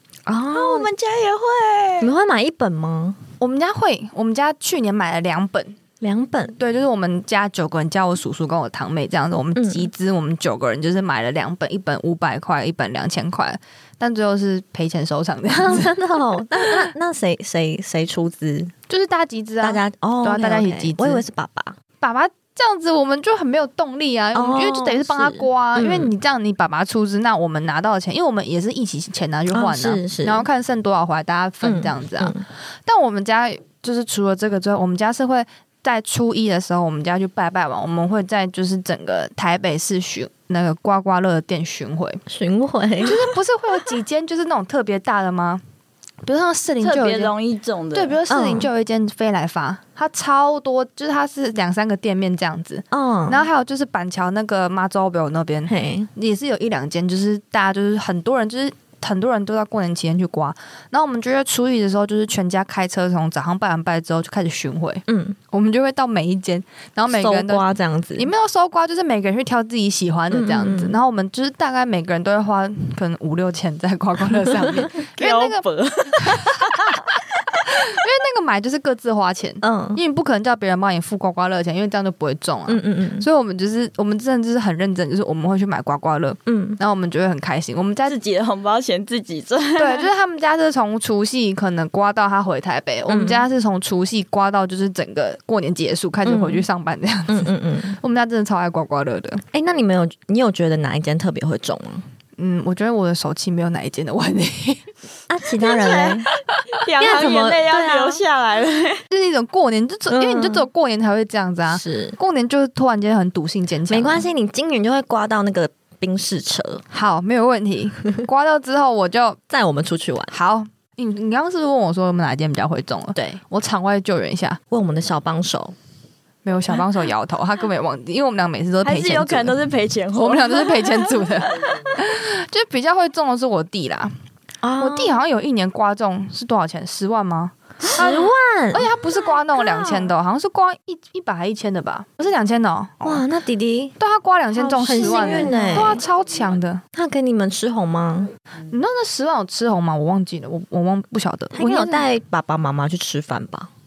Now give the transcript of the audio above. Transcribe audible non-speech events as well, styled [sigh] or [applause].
哦，啊们家也会你们会买一本吗？我们家会，我们家去年买了两本，两本，对，就是我们家九个人，加我叔叔跟我堂妹这样子，我们嗯集资，我们九个人就是买了两本，一本五百块，一本两千块，但最后是赔钱收场的， [laughs] 真的哦，那那那谁谁谁出资？ [laughs] 就是大集资大啊，家哦，对啊 OK，大家一起 OK 集资我以为是爸爸，爸爸这样子，我们就很没有动力啊，哦我们因为就等于是帮他刮、啊，是嗯因为你这样你爸爸出资，那我们拿到的钱，因为我们也是一起钱拿去换哦啊，是是然后看剩多少回来大家分这样子啊。嗯但我们家就是除了这个之外，我们家是会在初一的时候，我们家去拜拜完，我们会在就是整个台北市巡那个刮刮乐店巡回，嗯巡回就是 [laughs] 不是会有几间就是那种特别大的吗？比如像士林就特有一别间容易中的，对，比如士林嗯就有一间飞来发，它超多，就是它是两三个店面这样子，嗯，然后还有就是板桥那个妈祖庙那边嘿，也是有一两间，就是大家就是很多人就是。很多人都在过年期间去刮，然后我们就会初一的时候，就是全家开车从早上拜完拜之后就开始巡回，嗯，我们就会到每一间，然后每个搜人都刮这样子，也没有搜刮，就是每个人去挑自己喜欢的这样嗯子。嗯嗯然后我们就是大概每个人都会花可能五六千在刮刮乐 [laughs] 上面，因为那个标本那个买就是各自花钱，嗯因为你不可能叫别人帮你付刮刮乐钱，因为这样就不会中啊。嗯嗯所以我们就是我们真的就是很认真，就是我们会去买刮刮乐，嗯然后我们就会很开心。我们家自己的红包钱自己赚。 [laughs] 对，就是他们家是从除夕可能刮到他回台北，我们家是从除夕刮到就是整个过年结束开始回去上班这样。 [laughs] 嗯嗯嗯嗯，我们家真的超爱刮刮乐的。哎，那你们有你有觉得哪一间特别会中吗？嗯，我觉得我的手气没有哪一间的问题， [laughs] 啊，其他人嘞？两那怎行么眼泪对啊要流下来了。就是一种过年就只因为你就只有过年才会这样子啊，是，过年就是突然间很笃信坚强。啊没关，系，你今年就会刮到那个冰室车，好，没有问 [laughs] 题。刮到之后我就载我们出去玩。好。你你刚刚是不是问我说我们哪一间比较会中了？对，我场外救援一下，问我们的小帮手，没有小帮手摇头，他根本也忘记，因为我们俩每次都是赔还钱是组的，有可能都是赔钱 [laughs] 我货们。俩都是赔钱组的， [laughs] 就比较会中的是我弟啦。啊我弟好像有一年刮中是多少钱？十万吗？十万而，且他不是刮那种两千的哦，好像是刮一一百还一千的吧？不是两千的哦。哇，那弟弟对他刮两千中很十万幸欸，运欸对啊，超强的。他给你们吃红吗？你知道那十万有吃红吗？我忘记了，我我忘不晓得。他我应该有带，带爸爸妈妈去吃饭吧？